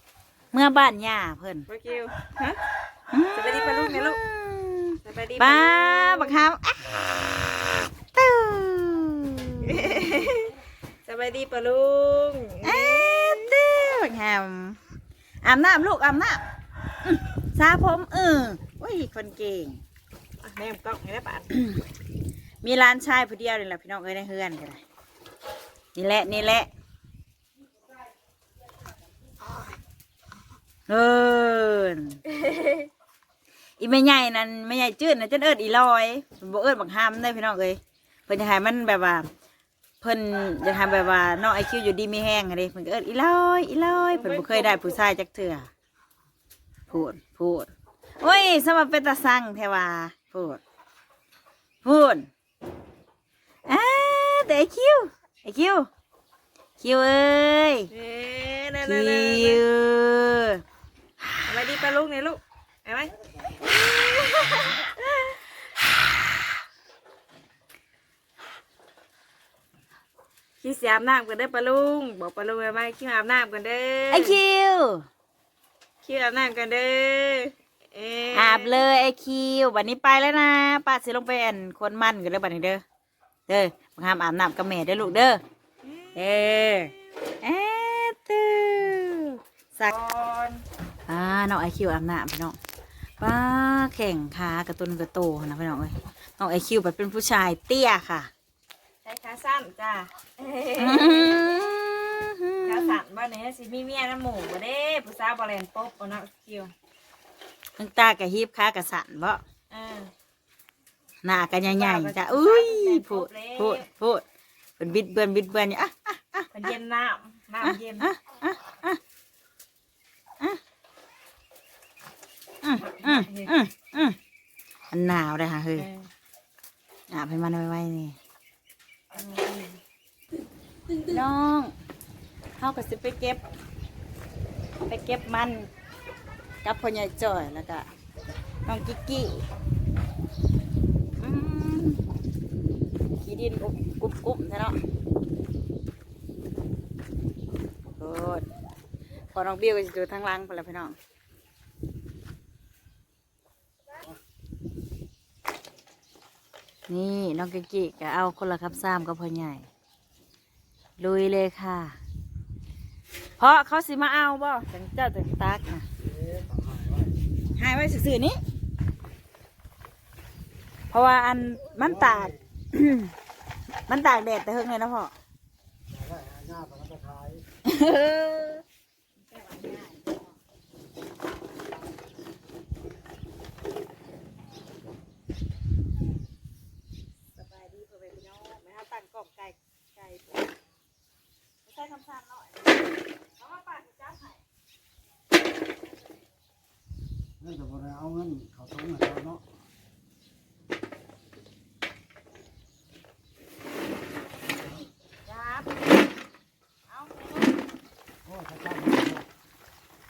เมื่อบ้านย่าเพิ่นโอเคฮะสบายดีปะลูกเนี่ยลูกสบายดี ป้าบักฮามอะตื้อสบายดีปะลุงอะตื้อบักฮามอาบน้ำลูกอาบน้ำอื้อสาผมเออโอ้ยคนเก่งอะแม่กล้องให้ได้ปะมีร้านชายผู้เดียวนี่แหละพี่น้องเอ้ยในเฮือนกันเลยนี่แหละนี่แหละเอิน อีแม่ใหญ่นั่นแม่ใหญ่จืดนะจนเอิดอีลอยบ่เอิดบักฮามได้พี่น้องเอ้ยเพิ่นจะให้มันแบบว่า เพิ่นจะทำแบบว่าน้องไอคิวอยู่ดีมีแห้งอะไรเพิ่นก็เอิดอีลอยอีลอยเพิ่นบ่เคยได้ผู้ชายจักเทื่อพูดพูดโอ้ยสมบเป็นตาสั่งแท้ว่าพูดพูดอ่าแต่ไอคิวไอคิวคิวเอ้ยเอ๊ะนั่นคินั่นนั่นวสบายดีปะลุงเนี่ยลูกเอาไหม ขี้เสียอาบน้ำกันเด้อปะลุง บอกปะลุงเลยไหมขี้อาบน้ำกันเด้อไอคิว ขี้อาบน้ำกันเด้อเอ๊ะอาบเลยไอคิวบัดนี้ไปแล้วนะป้าสิลงไปอันคนมันกันเลยบัดนี้เด้อ เด้อมาห้ามอาบน้ำกับแม่เด้อลูกเด้อ เออเอ๊ะตื้อสักก่อน อ่าน้องไอคิวอาบน้ำพี่น้อง ป้าแข่งขากระตุนกระโตนะพี่น้องเอ้ยน้องไอคิวแบบเป็นผู้ชายเตี้ยค่ะใช้ขาสั้นจ้าขาสั้นบ้านนี้สิมีเมียน้ำหมูบ่เด้ผู้สาวบอลแลนป๊บบ่เนาะคิวตั้งตากระฮิบขากระสันบ่อ่าหน้ากันใหญ่ๆจ้ะอุ้ยพูดพูดพูดเป็นบิดเบือนบิดเบือนอยู่อะอะอะเป็นเย็นน้ำน้ำเย็น อะอะอะอะ อืมอืมอืมอืมมันหนาวเลยค่ะเฮ้ยออาบให้มันไว้ๆนี่ น้องเขาก็สิไปเก็บ ไปเก็บมัน กับพ่อใหญ่จ่อยแล้วก็น้องกิกกี้ขี้ดินอุบกุบกุบใช่เนาะโคตรพอน้องเบี้ยวก็จะดูทางล่างไปแล้วพี่น้อง นี่น้องกิกกี้ก็เอาคนละครับซ้ำกับพ่อใหญ่ลุยเลยค่ะ เพราะเขาสิมาเอาบ่จังเจ้าจังตักนะเอ๊ะต่างหายไว้หายไว้ซื่อๆนี้ เพราะว่าอันมันตาก มันตากแดดแต่เฮิงเลยนะพ่อเอาไว้หาหน้าตอนนั้นก็ขายสบายดีพ่อแม่พี่น้องแม่ฮาตั้งกล่องไก่ไก่ ไม่ใช่คำสั่งหน่อยเอามาปาดจับให้เงินแต่บ่ได้เอาเงินเขาส่งให้เราเนาะจับ เอาโอ้ถ้าจ้างมันเนาะ